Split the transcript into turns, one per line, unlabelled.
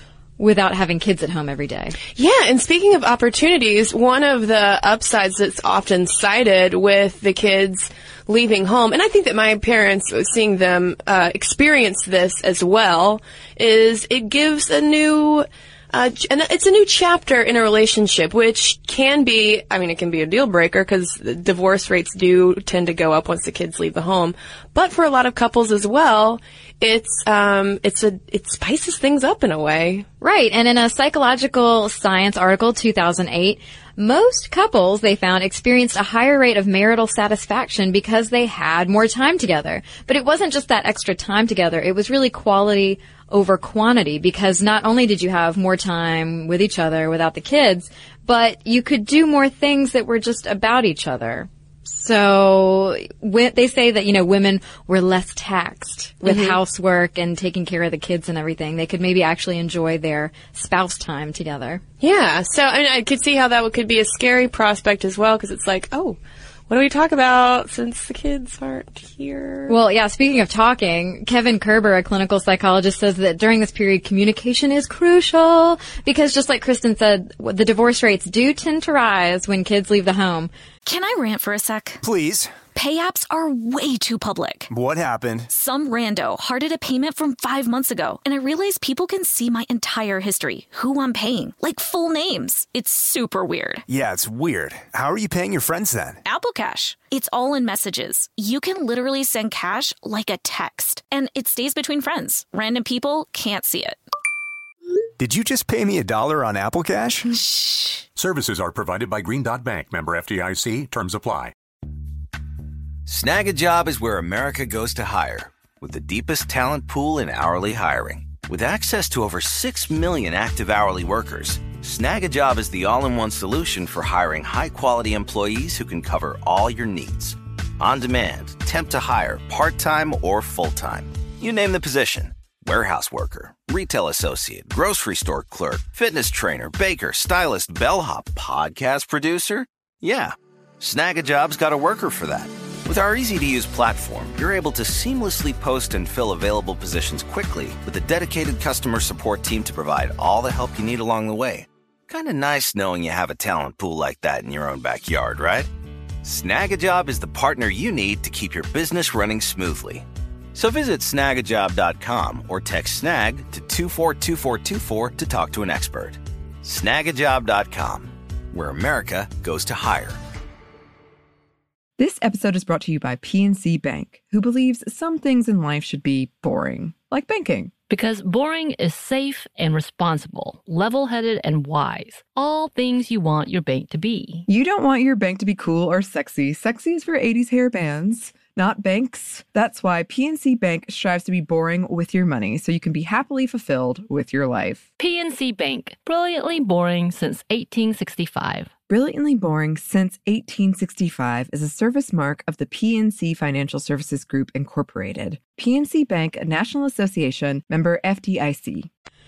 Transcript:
without having kids at home every day.
Yeah, and speaking of opportunities, one of the upsides that's often cited with the kids leaving home, and I think that my parents, seeing them uh, experience this as well, is it gives a new. Uh, and it's a new chapter in a relationship, which can be, I mean, it can be a deal breaker because divorce rates do tend to go up once the kids leave the home. But for a lot of couples as well, it's um, it's a it spices things up in a way.
Right, and in a psychological science article, 2008, most couples they found experienced a higher rate of marital satisfaction because they had more time together. But it wasn't just that extra time together; it was really quality over quantity because not only did you have more time with each other without the kids, but you could do more things that were just about each other. So they say that, you know, women were less taxed with mm-hmm. housework and taking care of the kids and everything. They could maybe actually enjoy their spouse time together.
Yeah. So I, mean, I could see how that could be a scary prospect as well because it's like, oh, what do we talk about since the kids aren't here?
Well, yeah, speaking of talking, Kevin Kerber, a clinical psychologist, says that during this period, communication is crucial because just like Kristen said, the divorce rates do tend to rise when kids leave the home.
Can I rant for a sec?
Please.
Pay apps are way too public.
What happened?
Some rando hearted a payment from five months ago, and I realized people can see my entire history, who I'm paying, like full names. It's super weird.
Yeah, it's weird. How are you paying your friends then?
Apple Cash. It's all in messages. You can literally send cash like a text, and it stays between friends. Random people can't see it.
Did you just pay me a dollar on Apple Cash?
Shh.
Services are provided by Green Dot Bank, member FDIC. Terms apply.
Snagajob is where America goes to hire, with the deepest talent pool in hourly hiring. With access to over 6 million active hourly workers, Snagajob is the all in one solution for hiring high quality employees who can cover all your needs. On demand, temp to hire, part time or full time. You name the position warehouse worker, retail associate, grocery store clerk, fitness trainer, baker, stylist, bellhop, podcast producer. Yeah, Snagajob's got a worker for that. With our easy to use platform, you're able to seamlessly post and fill available positions quickly with a dedicated customer support team to provide all the help you need along the way. Kinda nice knowing you have a talent pool like that in your own backyard, right? Snagajob is the partner you need to keep your business running smoothly. So visit snagajob.com or text snag to 242424 to talk to an expert. Snagajob.com where America goes to hire.
This episode is brought to you by PNC Bank, who believes some things in life should be boring, like banking.
Because boring is safe and responsible, level headed and wise. All things you want your bank to be.
You don't want your bank to be cool or sexy. Sexy is for 80s hair bands, not banks. That's why PNC Bank strives to be boring with your money so you can be happily fulfilled with your life.
PNC Bank, brilliantly boring since 1865.
Brilliantly Boring Since 1865 is a service mark of the PNC Financial Services Group, Incorporated. PNC Bank, a National Association member FDIC.